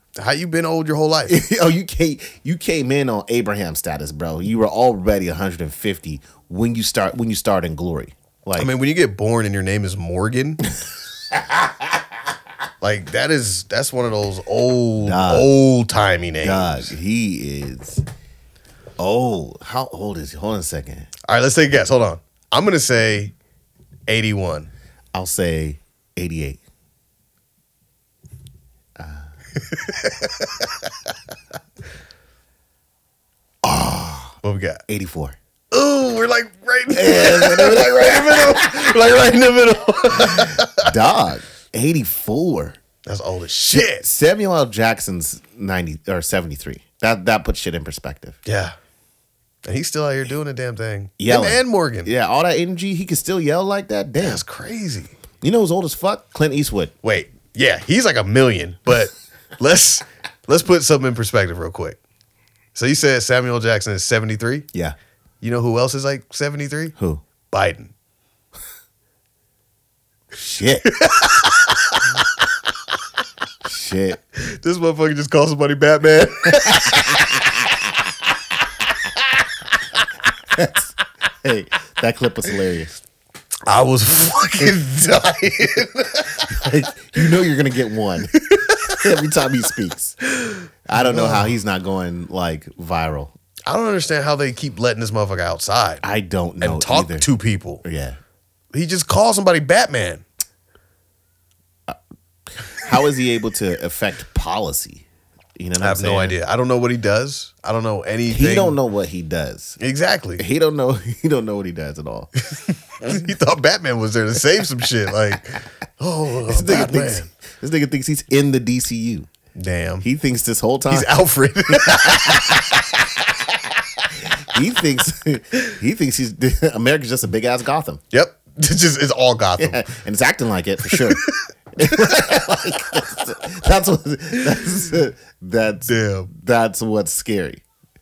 how you been old your whole life. oh, you came you came in on Abraham status, bro. You were already 150 when you start when you start in glory. Like I mean, when you get born and your name is Morgan, like that is that's one of those old Dog. old timey names. God, he is old. How old is he? Hold on a second. All right, let's take a guess. Hold on. I'm gonna say 81. I'll say 88. What we got? 84. Ooh, we're like right, we're like right in the middle. We're, like right in the middle. Dog, 84. That's old as shit. Samuel L. Jackson's 90 or 73. That that puts shit in perspective. Yeah, and he's still out here doing the damn thing. Yelling. Him and Morgan. Yeah, all that energy, he could still yell like that. Damn. that's crazy. You know who's old as fuck? Clint Eastwood. Wait, yeah, he's like a million, but let's let's put something in perspective real quick. So you said Samuel Jackson is 73. Yeah. You know who else is like 73? Who? Biden. Shit. Shit. This motherfucker just called somebody Batman. Hey, that clip was hilarious. I was fucking dying. Like, you know you're gonna get one every time he speaks. I don't know how he's not going like viral. I don't understand how they keep letting this motherfucker outside I don't know and talk either. to people. yeah. He just called somebody Batman. How is he able to affect policy? You know, what I have I'm no saying? idea. I don't know what he does. I don't know anything. He don't know what he does. exactly. He don't know. He don't know what he does at all. he thought Batman was there to save some shit. Like, oh, This nigga, Batman. thinks, this nigga thinks he's in the DCU. Damn. He thinks this whole time He's Alfred. he thinks he thinks he's America's just a big ass Gotham, yep. It's just it's all Gotham. and it's acting like it for sure. Like, that's what that's that's Damn. that's what's scary.